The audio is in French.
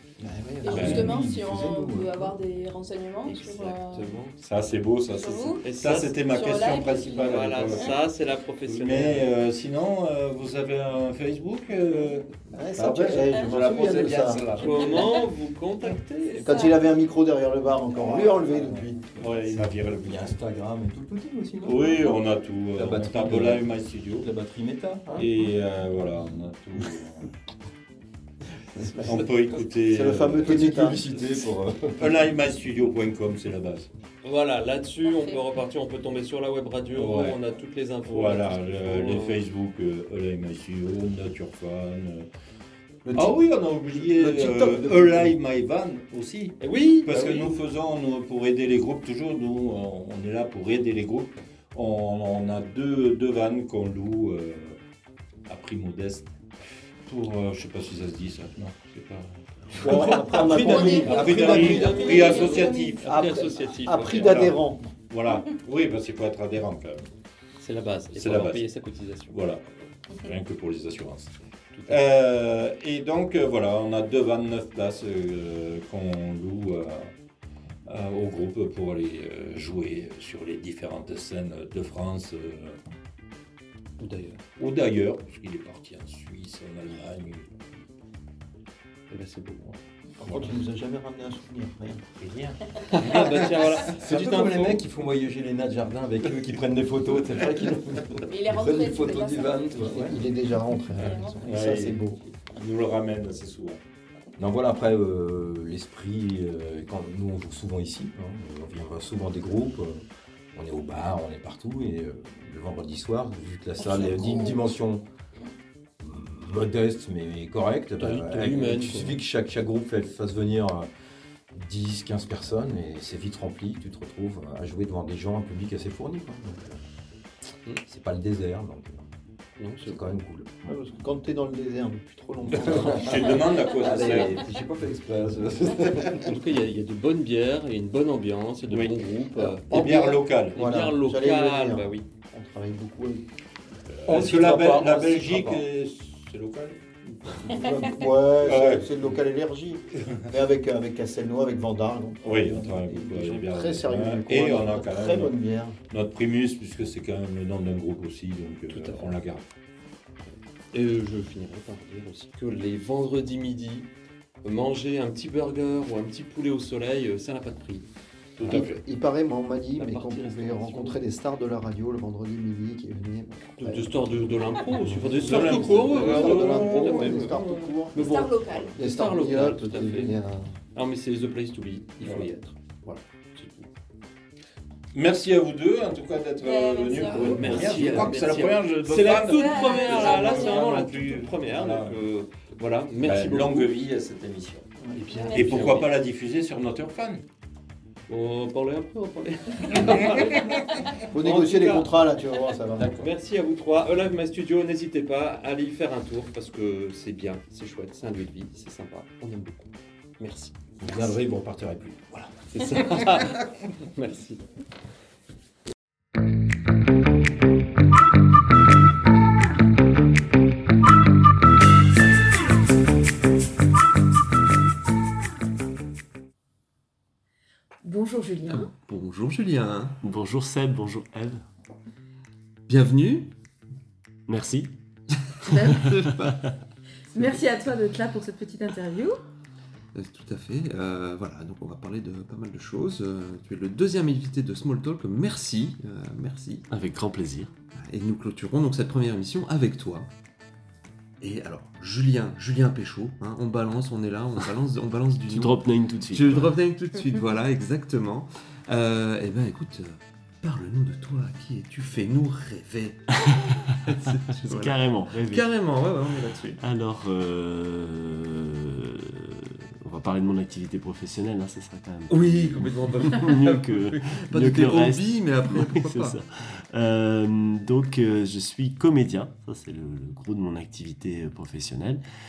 Ouais, ouais, Et ouais. justement, oui, si on veut ouais. avoir des renseignements sur, euh, Exactement. Ça c'est beau, ça. Sur Et Ça, ça, c'était ma sur question live, principale. Voilà, Ouais. ça c'est la Mais professionnelle. euh, sinon, euh, vous avez un Facebook euh, Ouais, ça, Ah tu- je me la posais bien, ça. Comment vous contacter Quand il avait un micro derrière le bar encore, on lui a enlevé depuis. Ouais, il m'a viré le Il y a Instagram et tout le petit aussi, non Oui, on a tout. La euh, batterie Live My Studio. La batterie méta. hein Et euh, voilà, on a tout. euh, on peut écouter. C'est le fameux Petite publicité pour. euh, c'est la base. Voilà, là-dessus on peut repartir, on peut tomber sur la web radio, Ouais. on a toutes les infos. Voilà, le- les Facebook, euh, Live My Studio, Nature Fan. euh. Le Ah oui, on a oublié le TikTok euh, My Van aussi. Eh oui, Parce bah que oui. nous faisons, nous, pour aider les groupes, toujours, nous, on on est là pour aider les groupes. On, on a deux, deux vannes qu'on loue euh, à prix modeste. Pour, euh, je sais pas si ça se dit ça, non, c'est pas. Bon, après, on a. À prix associatif. À d'adhérent. Voilà, oui, parce qu'il faut être adhérent quand même. C'est la base. Il C'est faut la base. payé sa cotisation. Voilà, rien que pour les assurances. Euh, et donc euh, voilà, on a deux 29 places euh, qu'on loue euh, euh, au groupe pour aller euh, jouer sur les différentes scènes de France euh, Ou d'ailleurs. ou d'ailleurs, parce qu'il est parti en Suisse, en Allemagne, Eh ben, c'est beau. Par contre, il nous a jamais ramené un souvenir. Rien. et rien. Ah bah tiens, voilà. C'est un peu comme les mecs qui font voyager les nains de jardin avec eux, qui prennent des photos. C'est vrai qu'ils il est ils prennent rentré, des photos du van. tu vois, ouais. Il est déjà rentré Ouais. Et Ouais, ça, c'est beau. Il nous le ramène assez souvent. Donc voilà, après, euh, l'esprit, euh, quand nous on joue souvent ici, hein, on vient souvent des groupes, euh, on est au bar, on est partout, et euh, le vendredi soir, vu que la salle est d'une dimension modeste mais correcte, bah, il suffit que chaque, chaque groupe fasse venir euh, 10, 15 personnes, et c'est vite rempli, tu te retrouves à jouer devant des gens, un public assez fourni. quoi. Euh, Mm. c'est pas le désert, donc euh, Non, c'est quand même cool. Ouais, parce que quand tu es dans le désert depuis trop longtemps, Je te demande à quoi ça sert. j'ai pas fait exprès. En tout cas, il y, y a de bonnes bières, il y a une bonne ambiance, il y a de Oui. bons groupes. euh, Des bières locales. des Voilà, bières locales, bah oui. on travaille beaucoup avec. On citera la, la Belgique, euh, c'est local Ouais, c'est- le local énergie. Mais avec, avec Castelnau, avec Vandar. donc, Oui, euh, on travaille beaucoup avec Très sérieux. Et on a quand Très même bonne bière. notre primus, puisque c'est quand même le nom d'un groupe aussi, donc euh, Tout à fait. on la garde. Et je finirai par dire aussi que les vendredis midi, manger un petit burger ou un petit poulet au soleil, euh, ça n'a pas de prix. Tout Il, à fait. il paraît, moi, on m'a dit, La mais qu'on pouvait rencontrer des stars de la radio le vendredi midi qui venaient. De, de stars de, de l'impro aussi, enfin, des De stars tout court. Des stars de l'impro, des stars tout court. Mais bon, Star locale. Des Des stars locales, locales, tout à fait. Non mais c'est the place to be, il faut y être. Voilà. Merci à vous deux, en tout cas, d'être euh, merci venus pour une première. Je crois que c'est la première. je dois C'est la toute première, là, c'est vraiment la Plus- toute première. Voilà. Donc euh, voilà, merci beaucoup. longue vie à cette émission. Et, bien, Et pourquoi pas la diffuser sur notre fan On va parler un peu, on va parler. Faut négocier les contrats là, tu vas voir, ça va. Merci à vous trois. Live My Studio, n'hésitez pas à aller y faire un tour parce que c'est bien, c'est chouette, c'est un lieu de vie, c'est sympa, on aime beaucoup. Merci. Vous viendrez, vous repartirez plus. Voilà. C'est ça. Merci. Bonjour Julien. Bonjour Julien. Bonjour Seb, bonjour Eve. Bienvenue. Merci. Merci à toi d'être là pour cette petite interview. Euh, Tout à fait. Euh, voilà, donc on va parler de pas mal de choses. Euh, tu es le deuxième invité de Small Talk. Merci, euh, merci. Avec grand plaisir. Et nous clôturons donc cette première émission avec toi. Et alors, Julien, Julien Péchaud, hein, on balance, on est là, on balance, on balance du Tu nom. drop name tout de suite. Je drop name tout de suite, voilà, exactement. Euh, eh ben écoute, euh, parle-nous de toi, qui es-tu? Fais-nous rêver. C'est- voilà. Carrément. rêver. Carrément, ouais, ouais, on est là-dessus. Alors, euh, on va parler de mon activité professionnelle, hein, ce sera quand même Oui, complètement pas. mieux que, Pas mieux de que tes hobbies, mais après, pourquoi C'est pas. ça. Euh, donc, euh, je suis comédien, ça c'est le, gros de mon activité euh, professionnelle.